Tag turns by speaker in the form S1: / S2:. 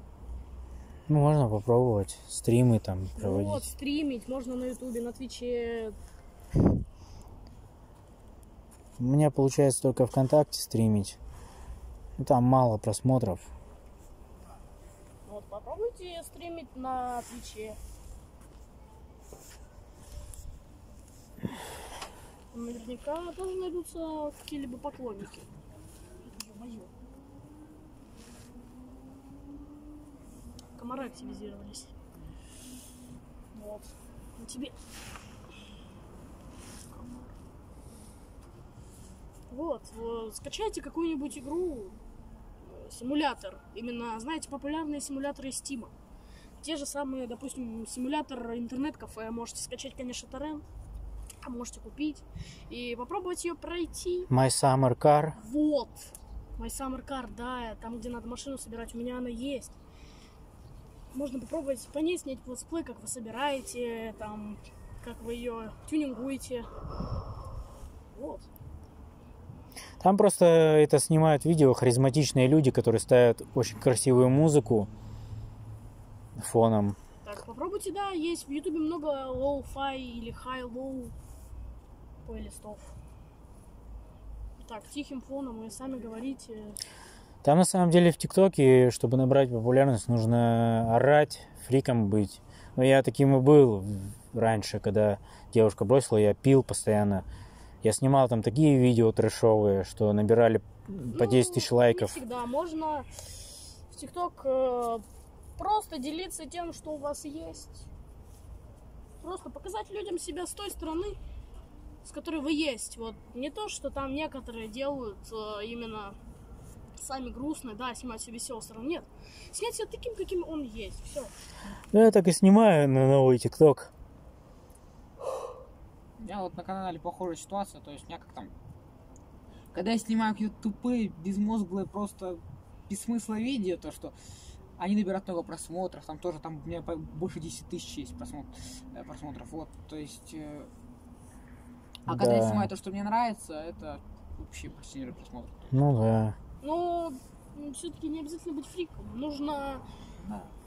S1: Ну, можно попробовать. Стримы там
S2: Вот,
S1: проводить.
S2: стримить можно на Ютубе, на Твиче.
S1: У меня получается только ВКонтакте стримить. Ну, там мало просмотров.
S2: Попробуйте стримить на Твиче. Наверняка тоже найдутся какие-либо поклонники. Комары активизировались. Вот. На тебе. Вот, вот, скачайте какую-нибудь игру, э, симулятор. Именно, знаете, популярные симуляторы Стима. Те же самые, допустим, симулятор интернет-кафе. Можете скачать, конечно, торрент, можете купить и попробовать ее пройти.
S1: My Summer Car.
S2: Вот. My Summer Car, да, там, где надо машину собирать, у меня она есть. Можно попробовать по ней снять летсплей, как вы собираете, там, как вы ее тюнингуете. Вот.
S1: Там просто это снимают видео харизматичные люди, которые ставят очень красивую музыку фоном.
S2: Так, попробуйте, да, есть в Ютубе много low-fi или high-low плейлистов. Так, тихим фоном вы сами говорите.
S1: Там на самом деле в ТикТоке, чтобы набрать популярность, нужно орать, фриком быть. Но я таким и был раньше, когда девушка бросила, я пил постоянно. Я снимал там такие видео трэшовые, что набирали по 10 тысяч
S2: Ну,
S1: лайков.
S2: Не всегда. Можно в ТикТок э, просто делиться тем, что у вас есть. Просто показать людям себя с той стороны, с которой вы есть. Вот не то, что там некоторые делают э, именно сами грустные, да, снимать все веселую сторону. Нет. Снять себя таким, каким он есть. Все.
S1: Ну, я так и снимаю на новый ТикТок.
S3: У меня вот на канале похожая ситуация, то есть у меня как там... Когда я снимаю какие-то тупые, безмозглые, просто без смысла видео, то что они набирают много просмотров, там тоже, там у меня больше 10 тысяч есть просмотр, э, просмотров, вот, то есть... А когда я
S1: Да.
S3: снимаю то, что мне нравится, это вообще почти не просмотр.
S1: Ну да.
S2: Но все-таки не обязательно быть фриком. Нужно
S3: Да.